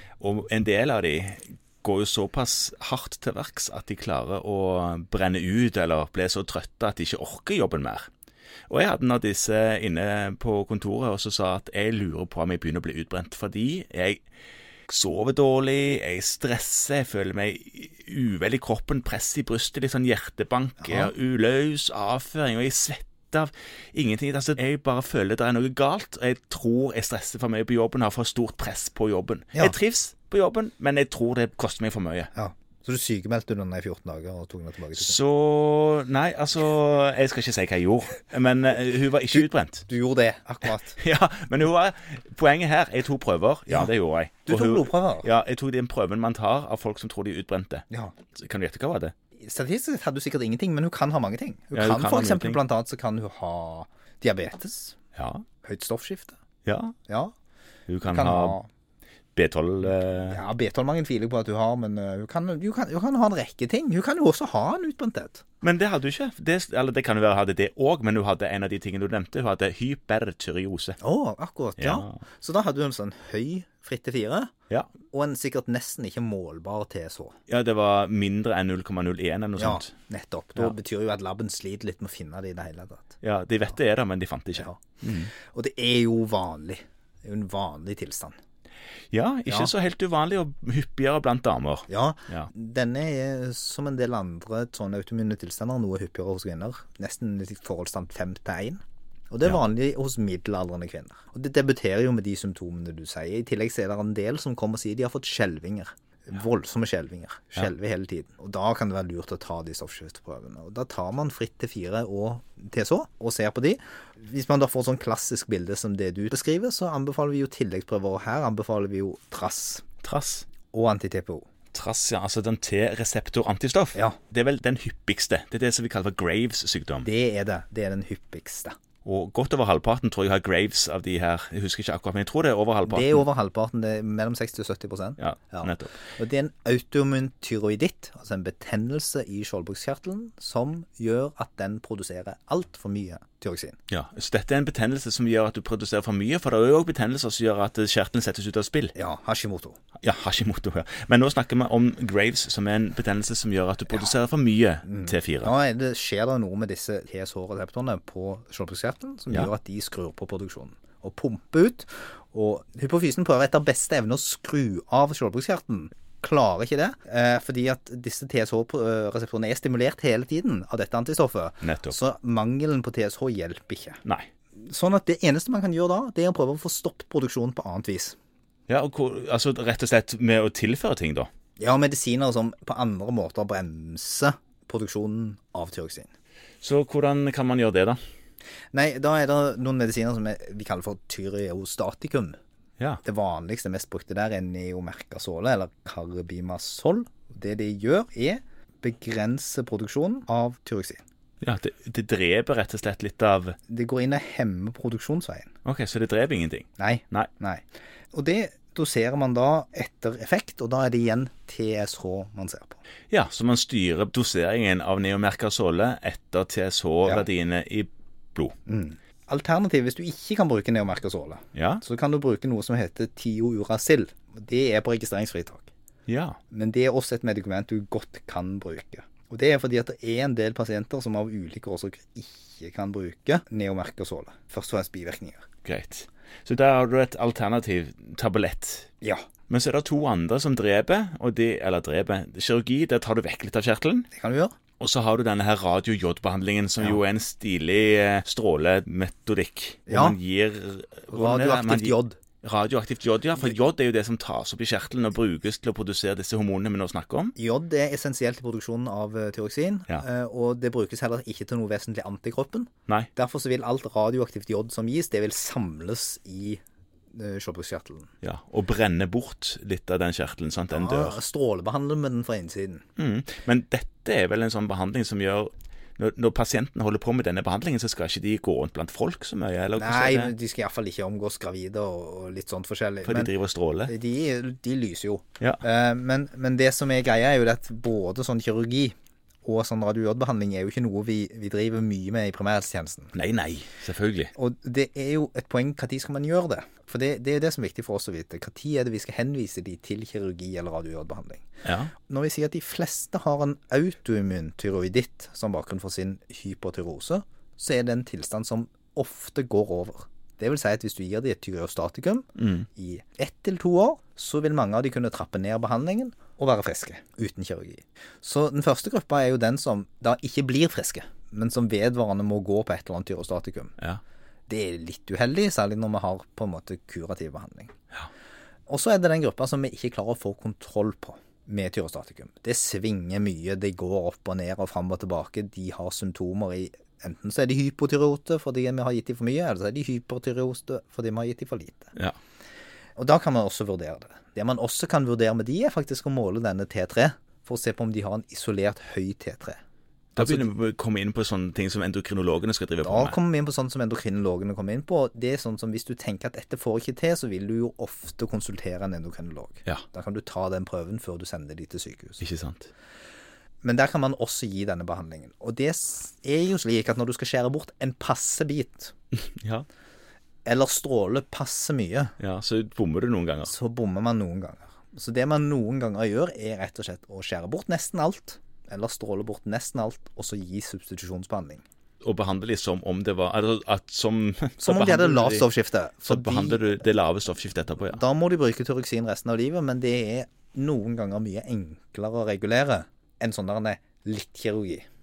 Og en del av de går jo såpass hardt til verks at de klarer å brenne ut eller bli så trøtte at de ikke orker jobben mer. Og jeg hadde en av disse inne på kontoret og så sa at jeg lurer på om jeg begynner å bli utbrent fordi jeg sover dårlig, jeg stresser, jeg føler meg uvel i kroppen, press i brystet, litt sånn hjertebank, jeg har uløs avføring, og jeg svetter av ingenting. Altså, jeg bare føler det er noe galt, og jeg tror jeg stresser for mye på jobben, har for stort press på jobben. Ja. Jeg trives på jobben, men jeg tror det koster meg for mye. ja. Så du sykemeldte under den i 14 dager og tok den tilbake til kontoret? Så Nei, altså Jeg skal ikke si hva jeg gjorde, men eh, hun var ikke utbrent. Du gjorde det, akkurat. Ja, men hun var Poenget her Jeg tok prøver. Ja, det gjorde jeg. Du Og tok hun- blodprøver? Ja, jeg tok den prøven man tar av folk som tror de er utbrente. Ja. Så Kan du gjette hva var det? Statistisk sett hadde du sikkert ingenting, men hun kan ha mange ting. Hun Ja, hun kan kan ha for mye eksempel ting. blant annet så kan hun ha diabetes, Ja. høyt stoffskifte, ja. ja. Hun kan, Kan ha ha B12 eh, Ja, B12-mangel tviler jeg på at hun har, men øh, hun kan, hun, kan, hun kan ha en rekke ting. Hun kan jo også ha en utbrenthet. Men det hadde hun ikke. Det, eller det kan jo være hun hadde det òg, men hun hadde en av de tingene du nevnte. Hun hadde hypertyreose. Å, akkurat. Ja. Ja. Så da hadde hun en sånn høy fritt til fire, Ja. og en sikkert nesten ikke målbar TSH. ja, det var mindre enn 0,01 eller noe Ja, sånt. nettopp. Da Ja. betyr jo at laben sliter litt med å finne det i det hele tatt. Ja, De vet det er det, men de fant det ikke. Ja. Og det er jo vanlig. Det er jo en vanlig tilstand. Ja, ikke Ja. så helt uvanlig, og hyppigere blant damer. Ja, Ja. denne er eh, som en del andre sånne autoimmune tilstander noe hyppigere hos kvinner. Nesten i forholdsstand fem til én. Og det er vanlig hos middelaldrende kvinner. Og det debuterer jo med de symptomene du sier. I tillegg så er det en del som kommer og sier de har fått skjelvinger. Voldsomme skjelvinger. Skjelver hele tiden. Og da kan det være lurt å ta de stoffskifteprøvene. Og da tar man fritt til fire og TSH og ser på de. Hvis man da får sånn klassisk bilde som det du beskriver, så anbefaler vi jo tilleggsprøver. Og her anbefaler vi jo trass Trass. og anti-TPO. Trass, ja. Altså den T-reseptor-antistoff. Ja. Det er vel den hyppigste. Det er det som vi kaller for Graves sykdom. Det er det. Det er den hyppigste. Og godt over halvparten tror jeg har Graves av de her. Jeg husker ikke akkurat, men jeg tror det er over halvparten. Det er over halvparten. Det er mellom 60 og 70 Ja, nettopp. Og det er en autoimmun tyroiditt, altså en betennelse i skjoldbruskkjertelen, som gjør at den produserer altfor mye tyroksin. Ja, Så dette er en betennelse som gjør at du produserer for mye, for det er jo òg betennelser som gjør at kjertelen settes ut av spill. Ja, Hashimoto. Ja, Hashimoto, ja. Men nå snakker vi om Graves, som er en betennelse som gjør at du produserer for mye Mm. T4. Nå er det, skjer det noe med disse TSH-reseptorene på skjoldbruskkjertelen som Ja. gjør at de skrur på produksjonen og pumper ut. Og hypofysen prøver etter beste evne å skru av skjoldbruskkjertelen. Klarer ikke det, eh, fordi at disse TSH-reseptorene eh, er stimulert hele tiden av dette antistoffet. Nettopp. Så mangelen på TSH hjelper ikke. Nei. Sånn at det eneste man kan gjøre da, det er å prøve å få stoppet produksjonen på annet vis. Ja, og hvor, altså rett og slett med å tilføre ting, da. Ja, medisiner som på andre måter bremser produksjonen av tyroksin. Så hvordan kan man gjøre det, da? Nei, da er det noen medisiner som er, vi kaller for tyreostatikum. Ja. Det vanligste, mest brukte der, er neomerkasole, eller carbimasol. Det de gjør, er begrense produksjonen av tyroksin. ja det, det dreper rett og slett litt av Det går inn og hemmer produksjonsveien. OK, så det dreper ingenting? Nei. Nei. Nei. Og det doserer man da etter effekt, og da er det igjen TSH man ser på. Ja, så man styrer doseringen av neomerkasole etter TSH-verdiene i blod. Alternativet, Mm. hvis du ikke kan bruke neomerkasole, Ja. så kan du bruke noe som heter tiouracil. Det er på registreringsfritak. Ja. Men det er også et medikament du godt kan bruke. Og det er fordi at det er en del pasienter som av ulike årsaker ikke kan bruke neomerkasole. Først og fremst bivirkninger. Greit. Så der har du et alternativ tablett. Ja, Men så er det to andre som dreper, og de, eller dreper kirurgi. Der tar du vekk litt av kjertelen. det kan du gjøre. Og så har du denne her radio-jod-behandlingen, som jo er en stilig eh, strålemetodikk. Hvor Ja. Man gir hvor er det? Man Radioaktivt gir- jod. Radioaktivt jod, ja. For jod er jo det som tas opp i kjertelen og brukes til å produsere disse hormonene vi nå snakker om. Jod er essensielt i produksjonen av eh, tyroksin, Ja. eh, og det brukes heller ikke til noe vesentlig antikroppen. Nei. Derfor så vil alt radioaktivt jod som gis, det vil samles i eh, skjoldbruskkjertelen. Ja, og brenne bort litt av den kjertelen, sånn at den dør. Ja, Strålebehandler med den fra innsiden. Mm. Men dette er vel en sånn behandling som gjør når, når pasienten holder på med denne behandlingen, så skal ikke de gå rundt blant folk så mye? Eller, hvordan Nei, er det? men de skal iallfall ikke omgås gravide og, og litt sånt forskjellig. For de Men driver og stråler? de, de lyser jo. Ja. Eh, men, men det som er greia, er jo det at både sånn kirurgi og sånn radio J-behandling er jo ikke noe vi, vi driver mye med i primærhelsetjenesten. Nei, nei, selvfølgelig. Og det er jo et poeng når skal man gjøre det. For det, det er det som er viktig for oss å vite. Når er det vi skal henvise de til kirurgi eller radio J-behandling? Ja. Når vi sier at de fleste har en autoimmun tyroiditt som bakgrunn for sin hypertyrose, så er det en tilstand som ofte går over. Det vil si at hvis du gir dem et tyreostatikum i ett til to år, så vil mange av de kunne trappe ned behandlingen og være friske uten kirurgi. Så den første gruppa er jo den som da ikke blir friske, men som vedvarende må gå på et eller annet tyreostatikum. ja. Det er litt uheldig, særlig når vi har på en måte kurativ behandling. Ja. Og så er det den gruppa som vi ikke klarer å få kontroll på med tyrostatikum. Det svinger mye, det går opp og ned og fram og tilbake. De har symptomer i Enten så er de hypotyreote fordi vi har gitt dem for mye, eller så er de hypertyreote fordi vi har gitt dem for lite. ja. Og da kan man også vurdere det. Det man også kan vurdere med de, er faktisk å måle denne T3, for å se på om de har en isolert høy T3. Da begynner vi å komme inn på sånne ting som endokrinologene skal drive på Da med. kommer vi inn på sånn som endokrinologene kommer inn på. og Det er sånn som Hvis du tenker at dette får ikke til, så vil du jo ofte konsultere en endokrinolog. Ja. Da kan du ta den prøven før du sender de til sykehus. Ikke sant? Men der kan man også gi denne behandlingen. Og det s- er jo slik at når du skal skjære bort en passe bit, Ja. eller stråle passe mye, ja. Så bommer du noen ganger. så bommer man noen ganger. Så det man noen ganger gjør, er rett og slett å skjære bort nesten alt, eller stråle bort nesten alt, og så gi substitusjonsbehandling. Og behandler de som om det var altså, at som så Som om de hadde behandler lavt stoffskifte. Så fordi- behandler du det lave stoffskiftet etterpå, ja. Da må de bruke turoksin resten av livet, men det er noen ganger mye enklere å regulere enn sånn der en er litt kirurgi.